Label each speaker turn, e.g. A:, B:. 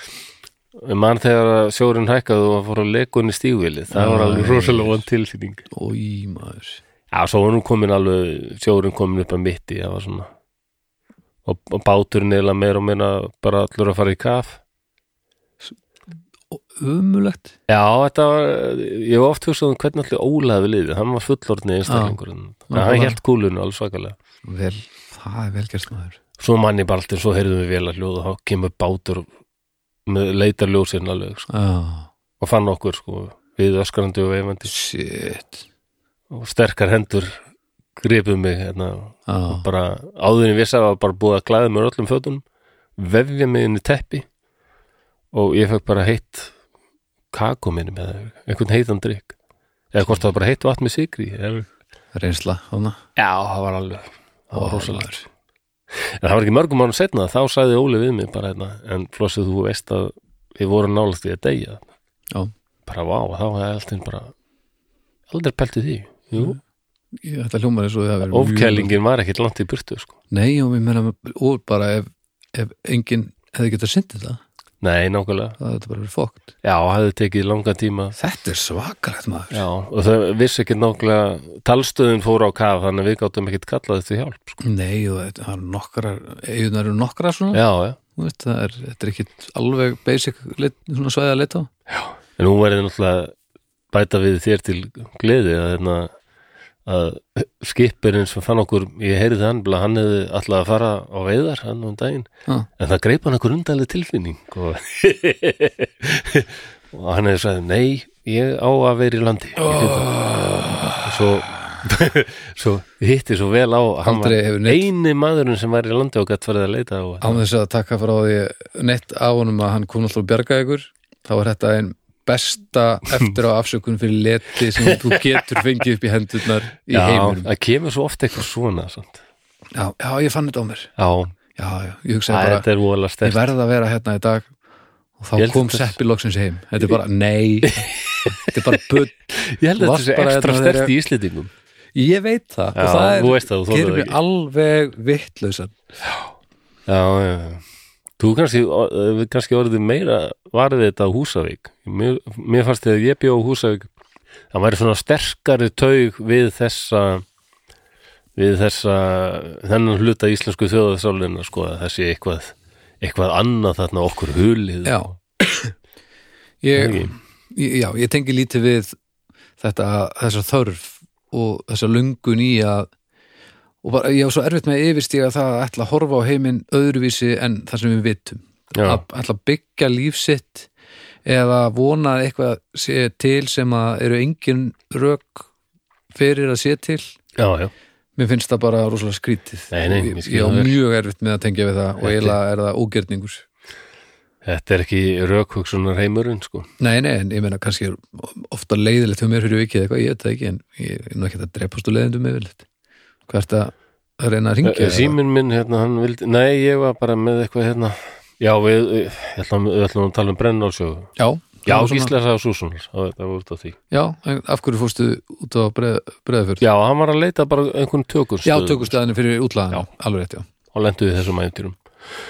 A: ég man þegar að sjórinn hækkaði og fór að leka inn í stígvilið, það var alveg
B: Æ.
A: rosalega von tilfinning.
B: Í, maður
A: Já, svo var nú komin alveg sjórinn komin upp að mitti, það var svona og, og báturinn eða meira og meira bara allur að fara í kaf
B: Umulegt
A: Já, þetta var, ég var oft hugsað um hvernig allir ólaði við liðið, hann var fullorðni einstaklingur, en hann
B: Nákvæmlega.
A: hélt kúlunu alveg svakalega.
B: Vel, það er vel gert maður
A: svo manni bara alltaf, svo heyrðum við vel að hljóð og þá kemur bátur með leitar ljósinn alveg sko,
B: Já,
A: og fann okkur sko, við öskrandi og veifandi sko,
B: shit
A: og sterkar hendur gripuð mig hérna,
B: Já,
A: og bara áðurinn vissi að það var bara búið að glæða mér öllum fötunum vefja mig inn í teppi og ég fekk bara heitt kakó minni með einhvern heitan drikk eða hvort það var bara heitt vatn með sigri eða...
B: reynsla, hana
A: já, það var alveg það var rosalegt
B: maður.
A: En það var ekki mörgum ánum setna, þá sagði Óli við mig bara hérna, en Flossið, þú veist að við vorum nálægt því að deyja.
B: Já.
A: Bara vá, þá hefði alltaf bara aldrei peltið því. Jú,
B: Ég ætla að hljóma þessu að það verið mjög-
A: ofkælingin var ekkit langt í burtu, sko.
B: Nei, og mér meina, og bara ef, ef enginn hefði getað syndið það
A: Nei, nákvæmlega.
B: það hefði þetta bara verið fókt
A: Já, hefði tekið langa tíma.
B: Þetta er svakalegt maður
A: Já, og það vissi ekki nákvæmlega, talstöðin fór á kaf, þannig að við gáttum ekkit kallað eftir hjálp, sko.
B: Nei, og þetta það eru nokkrar eigunar eru nokkrar svona
A: Já, já.
B: Þú veist, það er, Þetta er ekkit alveg basic lit, svona svæði að leta á
A: En hún verði náttúrulega bæta við þér til gleði að, hérna, að skipurinn sem fann okkur, ég heyrði hann, bila, hann hefði alltaf að fara á veiðar hann um daginn,
B: Já.
A: en það greip hann einhver undanlega tilfinning og, og hann hefði sagði, nei, ég á að vera í landi oh. svo svo hitti svo vel á að hann var
B: Aldrei hefur neitt-
A: eini maðurinn sem var í landi og gætt farið að leita á
B: án þess að taka frá því neitt á honum að hann kom alltaf að bjarga ykkur þá er þetta einn besta eftir á afsökun fyrir leti sem þú getur fengið upp í hendurnar í
A: já,
B: heiminum
A: það kemur svo ofta eitthvað svona sant?
B: já, já, ég fann þetta á mér
A: já,
B: já, já, ég
A: Æ,
B: hugsaði bara,
A: þetta er vola
B: ég
A: stert
B: verð að vera hérna í dag og
A: Ég
B: þá
A: held
B: kom
A: þetta-
B: Seppi loksins heim þetta er bara, nei þetta er bara bull
A: ég held að
B: varst
A: þetta sé
B: bara
A: ekstra
B: hérna
A: stert
B: þegar-
A: í Íslendingum
B: ég veit það
A: Já,
B: og það er,
A: þú veist það, þú þolir
B: gerir
A: það
B: mér
A: ekki.
B: alveg vittlausan
A: já, já, já þú kannski, uh, kannski orðið meira varðið þetta á Húsavík mér, mér fannst þegar ég bjó á Húsavík það væri svona sterkari taug við þessa við þessa þennan hluta íslensku þjóðarsálinna sko að það sé eitthvað eitthvað annað þarna okkur hulið
B: já ég, ég- já, ég tengi lítið við þetta, þessa þörf og þessa lungun í að og bara, ég á svo erfitt með að yfirstíga það að ætla að horfa á heiminn öðruvísi en það sem við vitum
A: Já.
B: að ætla að byggja líf sitt eða vona að eitthvað sé til sem að eru engin rök fyrir að sé til
A: já, já,
B: mér finnst það bara rosalega skrítið
A: Nei, nei, ég
B: ég,
A: skil
B: ég á
A: það vel.
B: mjög erfitt með að tengja við það og
A: Þetta-
B: eiginlega er það ógerningur
A: þetta er ekki rökhugsunar heimurinn sko
B: Nei, nei, en ég meina kannski er ofta leiðilegt hjá mér fyrir vikið eitthvað, ég veit það ekki en ég er nú ekki að drepast úr leiðindum yfirleitt hvert að reyna að
A: Eh,
B: ringja
A: síminn minn, hérna, hann vildi nei, ég var bara með eitthvað hérna já, við, ég ætlum, við ætlum að tala um brennálsjóðu
B: Já,
A: já,
B: það var
A: Gísla sagði Súsun það var út á því
B: já, en af hverju fórstu út á breðafjörð?
A: já, hann var að leita bara einhvern tökurstöð
B: já tökustöðinu fyrir útlaðan, alveg rétt, já
A: og lendu við þessum æfintýrum